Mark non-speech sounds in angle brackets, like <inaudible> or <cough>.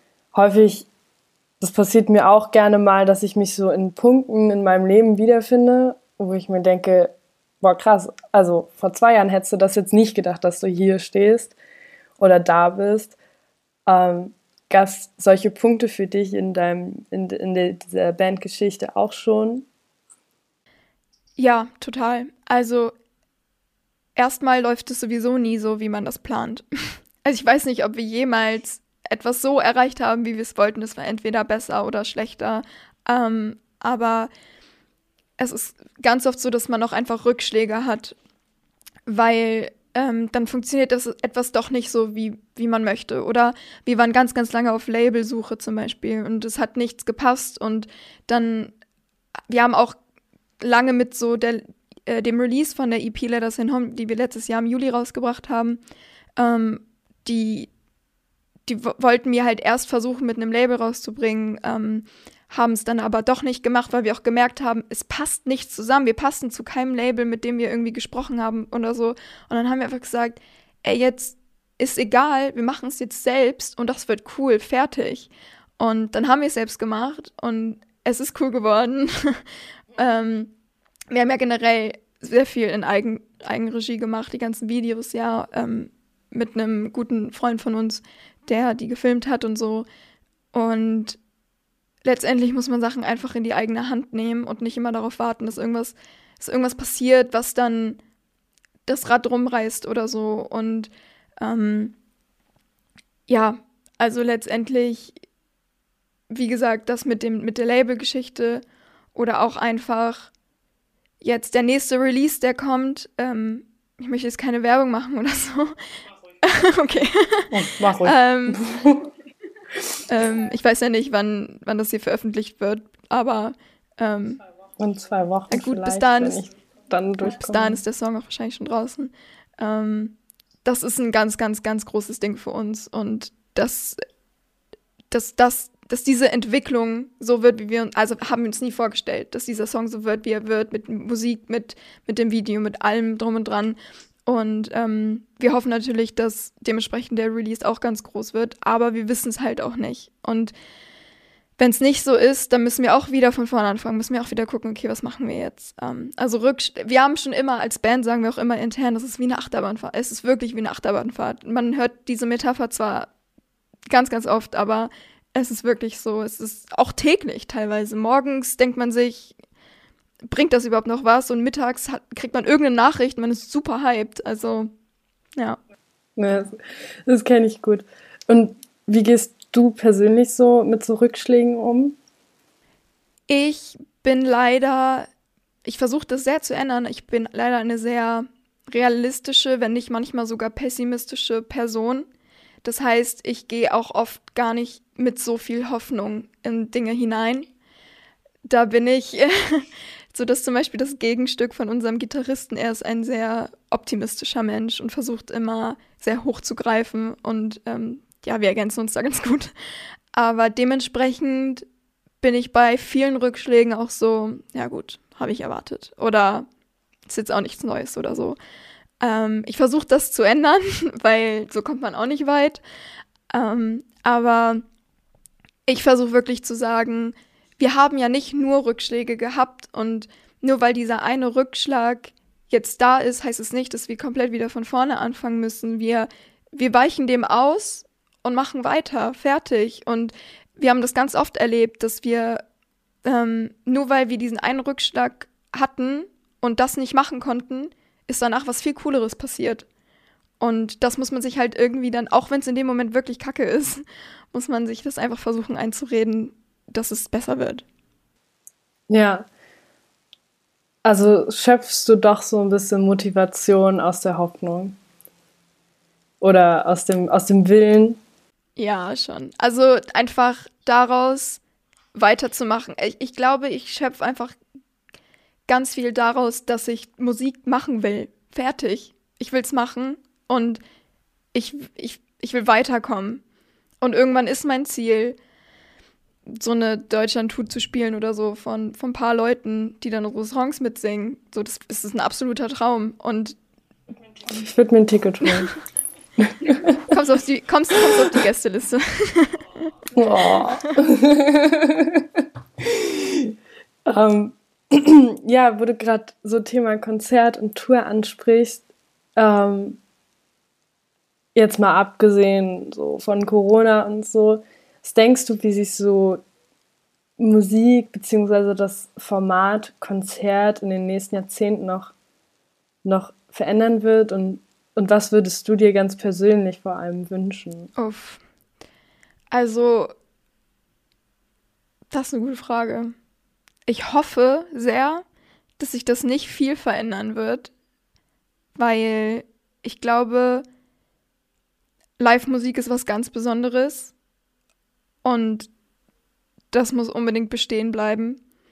häufig, das passiert mir auch gerne mal, dass ich mich so in Punkten in meinem Leben wiederfinde wo ich mir denke, boah, krass, also vor zwei Jahren hättest du das jetzt nicht gedacht, dass du hier stehst oder da bist. Ähm, Gab es solche Punkte für dich in, deinem, in, in der, dieser Bandgeschichte auch schon? Ja, total. Also erstmal läuft es sowieso nie so, wie man das plant. <laughs> Also ich weiß nicht, ob wir jemals etwas so erreicht haben, wie wir es wollten. Es war entweder besser oder schlechter. Ähm, aber es ist ganz oft so, dass man auch einfach Rückschläge hat, weil ähm, dann funktioniert das etwas doch nicht so, wie, wie man möchte. Oder wir waren ganz, ganz lange auf Labelsuche zum Beispiel und es hat nichts gepasst und dann, wir haben auch lange mit so der, äh, dem Release von der EP Letters in Home, die wir letztes Jahr im Juli rausgebracht haben, ähm, die, die wollten wir halt erst versuchen, mit einem Label rauszubringen, ähm, haben es dann aber doch nicht gemacht, weil wir auch gemerkt haben, es passt nicht zusammen. Wir passen zu keinem Label, mit dem wir irgendwie gesprochen haben oder so. Und dann haben wir einfach gesagt, ey, jetzt ist egal, wir machen es jetzt selbst und das wird cool, fertig. Und dann haben wir es selbst gemacht und es ist cool geworden. <laughs> ähm, wir haben ja generell sehr viel in Eigen, Eigenregie gemacht, die ganzen Videos ja ähm, mit einem guten Freund von uns, der die gefilmt hat und so. Und letztendlich muss man Sachen einfach in die eigene Hand nehmen und nicht immer darauf warten, dass irgendwas, dass irgendwas passiert, was dann das Rad rumreißt oder so. Und ähm, ja, also letztendlich, wie gesagt, das mit dem, mit der Labelgeschichte oder auch einfach, jetzt der nächste Release, der kommt, ähm, ich möchte jetzt keine Werbung machen oder so. <laughs> okay. Oh, mach ruhig. ähm, <laughs> ähm, ich weiß ja nicht, wann, wann das hier veröffentlicht wird, aber ähm, in zwei Wochen. Ja gut, bis dahin, ist, dann bis dahin ist der Song auch wahrscheinlich schon draußen. Ähm, das ist ein ganz, ganz, ganz großes Ding für uns und das, das, das, dass diese Entwicklung so wird, wie wir uns, also haben wir uns nie vorgestellt, dass dieser Song so wird, wie er wird, mit Musik, mit, mit dem Video, mit allem drum und dran. Und ähm, wir hoffen natürlich, dass dementsprechend der Release auch ganz groß wird, aber wir wissen es halt auch nicht. Und wenn es nicht so ist, dann müssen wir auch wieder von vorne anfangen, müssen wir auch wieder gucken, okay, was machen wir jetzt? Ähm, also Rückst wir haben schon immer als Band, sagen wir auch immer intern, das ist wie eine Achterbahnfahrt. Es ist wirklich wie eine Achterbahnfahrt. Man hört diese Metapher zwar ganz, ganz oft, aber es ist wirklich so. Es ist auch täglich teilweise. Morgens denkt man sich, bringt das überhaupt noch was? Und mittags hat, kriegt man irgendeine Nachricht, man ist super hyped. Also, ja. ja das, das kenne ich gut. Und wie gehst du persönlich so mit so Rückschlägen um? Ich bin leider, ich versuche das sehr zu ändern. Ich bin leider eine sehr realistische, wenn nicht manchmal sogar pessimistische Person. Das heißt, ich gehe auch oft gar nicht mit so viel Hoffnung in Dinge hinein. Da bin ich <laughs> So dass zum Beispiel das Gegenstück von unserem Gitarristen, er ist ein sehr optimistischer Mensch und versucht immer sehr hoch zu greifen und ähm, ja, wir ergänzen uns da ganz gut. Aber dementsprechend bin ich bei vielen Rückschlägen auch so, ja gut, habe ich erwartet. Oder ist jetzt auch nichts Neues oder so. Ähm, ich versuche das zu ändern, <laughs> weil so kommt man auch nicht weit. Ähm, aber ich versuche wirklich zu sagen, wir haben ja nicht nur Rückschläge gehabt und nur weil dieser eine Rückschlag jetzt da ist, heißt es nicht, dass wir komplett wieder von vorne anfangen müssen. Wir, wir weichen dem aus und machen weiter, fertig. Und wir haben das ganz oft erlebt, dass wir ähm, nur weil wir diesen einen Rückschlag hatten und das nicht machen konnten, ist danach was viel Cooleres passiert. Und das muss man sich halt irgendwie dann, auch wenn es in dem Moment wirklich kacke ist, <laughs> muss man sich das einfach versuchen einzureden, dass es besser wird. Ja. Also schöpfst du doch so ein bisschen Motivation aus der Hoffnung. Oder aus dem, aus dem Willen. Ja, schon. Also einfach daraus weiterzumachen. Ich, ich glaube, ich schöpfe einfach ganz viel daraus, dass ich Musik machen will. Fertig. Ich will es machen und ich, ich, ich will weiterkommen. Und irgendwann ist mein Ziel, so eine Deutschland-Tour zu spielen oder so von, von ein paar Leuten, die dann unsere Songs mitsingen. So, das, das ist ein absoluter Traum. Und ich würde mir ein Ticket holen. <laughs> kommst, auf die, kommst, kommst auf die Gästeliste. <laughs> oh. um, <laughs> <clears throat> ja, wo du gerade so Thema Konzert und Tour ansprichst, ähm, jetzt mal abgesehen so von Corona und so, was denkst du, wie sich so Musik bzw. das Format Konzert in den nächsten Jahrzehnten noch, noch verändern wird und, und was würdest du dir ganz persönlich vor allem wünschen? Uff. Also, das ist eine gute Frage. Ich hoffe sehr, dass sich das nicht viel verändern wird, weil ich glaube, Live-Musik ist was ganz Besonderes und das muss unbedingt bestehen bleiben.